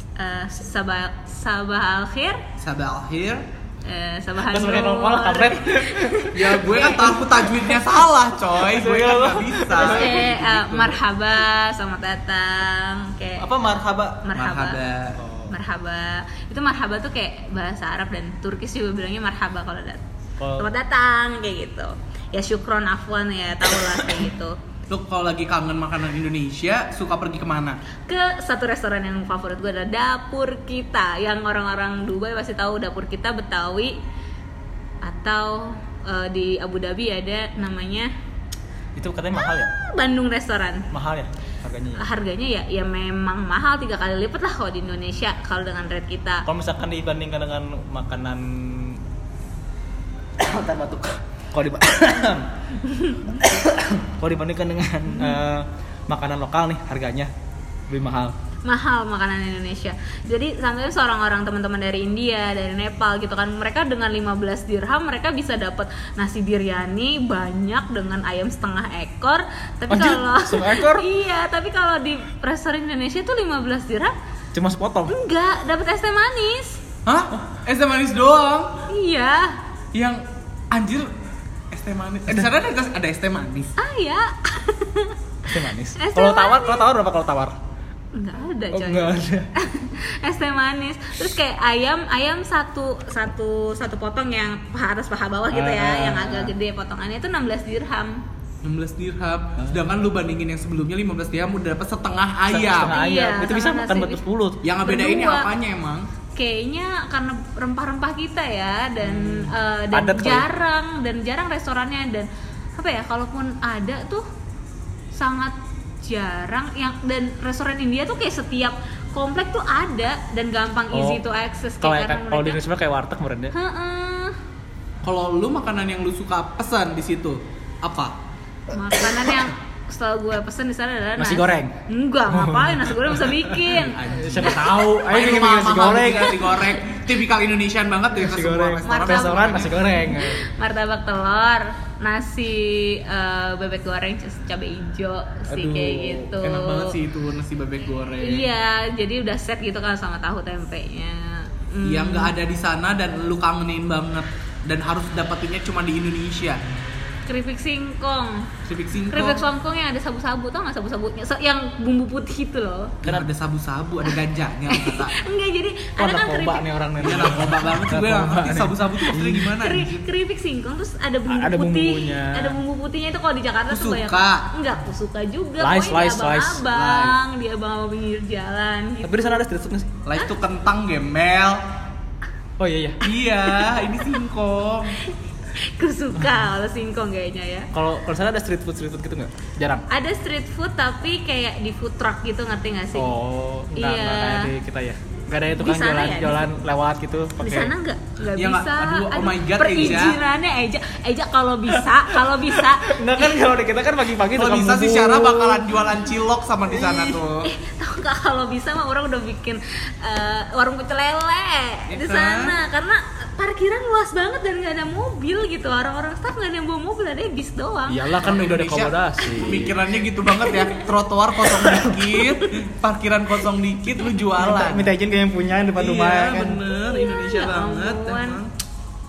eh sabah sabah akhir sabah akhir eh sabah Terus pakai nongol kampret. ya gue kan takut tajwidnya salah coy gue kan nggak bisa terus kayak eh, marhaba selamat datang kayak Apa marhaba? marhaba. marhaba itu marhaba tuh kayak bahasa Arab dan Turkis juga bilangnya marhaba kalau dat Kalau- selamat datang kayak gitu ya syukron afwan ya tau lah kayak gitu Lu kalau lagi kangen makanan Indonesia, suka pergi kemana? ke satu restoran yang favorit gue adalah dapur kita yang orang-orang Dubai pasti tahu dapur kita Betawi atau eh, di Abu Dhabi ada namanya Itu katanya mahal ya? Bandung restoran Mahal ya harganya. ya? harganya ya ya memang mahal tiga kali lipat lah kalau di Indonesia kalau dengan rate kita Kalau misalkan dibandingkan dengan makanan Ntar batuk. Kalau diba- Kalau dibandingkan dengan eh, makanan lokal nih harganya lebih mahal. mahal makanan Indonesia. Jadi sampai seorang orang teman-teman dari India, dari Nepal gitu kan, mereka dengan 15 dirham mereka bisa dapat nasi biryani banyak dengan ayam setengah ekor. Tapi Anjir, kalau setengah ekor? Iya, tapi kalau di restoran Indonesia itu 15 dirham Cuma sepotong. enggak dapat es teh manis. Hah? Es teh manis doang. Iya. Yang anjir es teh manis. Eh, di sana ada, ada es teh manis. Ah ya. Es teh manis. Es teh Kalau tawar, kalau tawar berapa kalau tawar? Enggak ada, Oh, coy. enggak ada. es teh manis terus kayak ayam ayam satu satu satu potong yang paha atas paha bawah gitu ya Ah. yang agak gede potongannya itu 16 dirham 16 dirham. Sedangkan lu bandingin yang sebelumnya 15 dirham udah dapat setengah ayam. Ya. Setengah Iya, ayam. Itu bisa sama makan nasi. buat 10. Yang ngebedainnya Berdua. apanya emang? kayaknya karena rempah-rempah kita ya dan eh, dan Hmm. Padat kali. jarang dan jarang restorannya dan apa ya kalaupun ada tuh sangat jarang yang dan restoran India tuh kayak setiap komplek tuh ada dan gampang Oh. easy to access Kalau kayak kalau di karena mereka Indonesia kayak warteg meren ya. Heeh. Kalau lu makanan yang lu suka pesan di situ apa? makanan yang selalu gue pesen di sana adalah Nasi goreng? enggak ngapain nasi goreng bisa bikin Siapa tahu? Ayo bikin mama, nasi mama, goreng. bikin nasi goreng. Tipikal Indonesian banget tuh ya ke Nasi semua goreng. restoran. Restoran nasi goreng. martabak telur nasi eh, bebek goreng terus cabai hijau sih Aduh, kayak gitu Enak banget sih itu nasi bebek goreng. iya jadi udah set gitu kan sama tahu tempenya Hmm. yang nggak ada di sana dan lu kangenin banget dan harus dapetinnya cuma di Indonesia keripik singkong keripik singkong keripik singkong yang ada sabu-sabu tau nggak sabu-sabunya Se- yang bumbu putih itu loh Yang ada sabu-sabu ada ganjanya lu kata enggak jadi Wah, ada kan narkoba keripik nih orang nih. Iya narkoba banget sih gue nggak Narkoba ngerti nih. sabu-sabu tuh maksudnya gimana Keri- anjir? keripik singkong terus ada bumbu Ada putih bumbunya. ada bumbu putihnya itu kalau di Jakarta tuh banyak Kusuka. enggak kusuka juga Lies, pokoknya lies, di lies. abang-abang di abang-abang pinggir jalan gitu Tapi di sana ada street food nggak sih? lah itu kentang gemel Oh iya iya. iya ini singkong kusuka kalau singkong kayaknya ya Kalau kalau di sana ada street food street food gitu nggak? Jarang. ada street food tapi kayak di food truck gitu ngerti nggak sih Oh, enggak, Iya. enggak kayak di kita ya. Enggak ada itu Di kan sana jalan ya, di jalan lewat gitu di pakai. sana nggak nggak Ya nggak, bisa aduh, oh my God, Eja. perizinannya Eja Eja kalau bisa kalau bisa Nah, Enggak kan kalau di kita kan pagi-pagi kalau tukang bisa sih bubur. Syara bakalan jualan cilok sama di sana tuh Eh, tau nggak kalau bisa mah orang udah bikin eh, warung pecel lele Ya di kan? sana karena parkiran luas banget dan nggak ada mobil gitu orang-orang staff nggak ada yang bawa mobil ada bis doang Iyalah kan udah ada Indonesia komodasi. Pikirannya gitu banget ya, trotoar kosong dikit, parkiran kosong dikit, lu Minta, jualan. minta izin ke yang punya yang depan rumah ya iya, kan. bener, Iya, Indonesia ya banget. ampun. emang.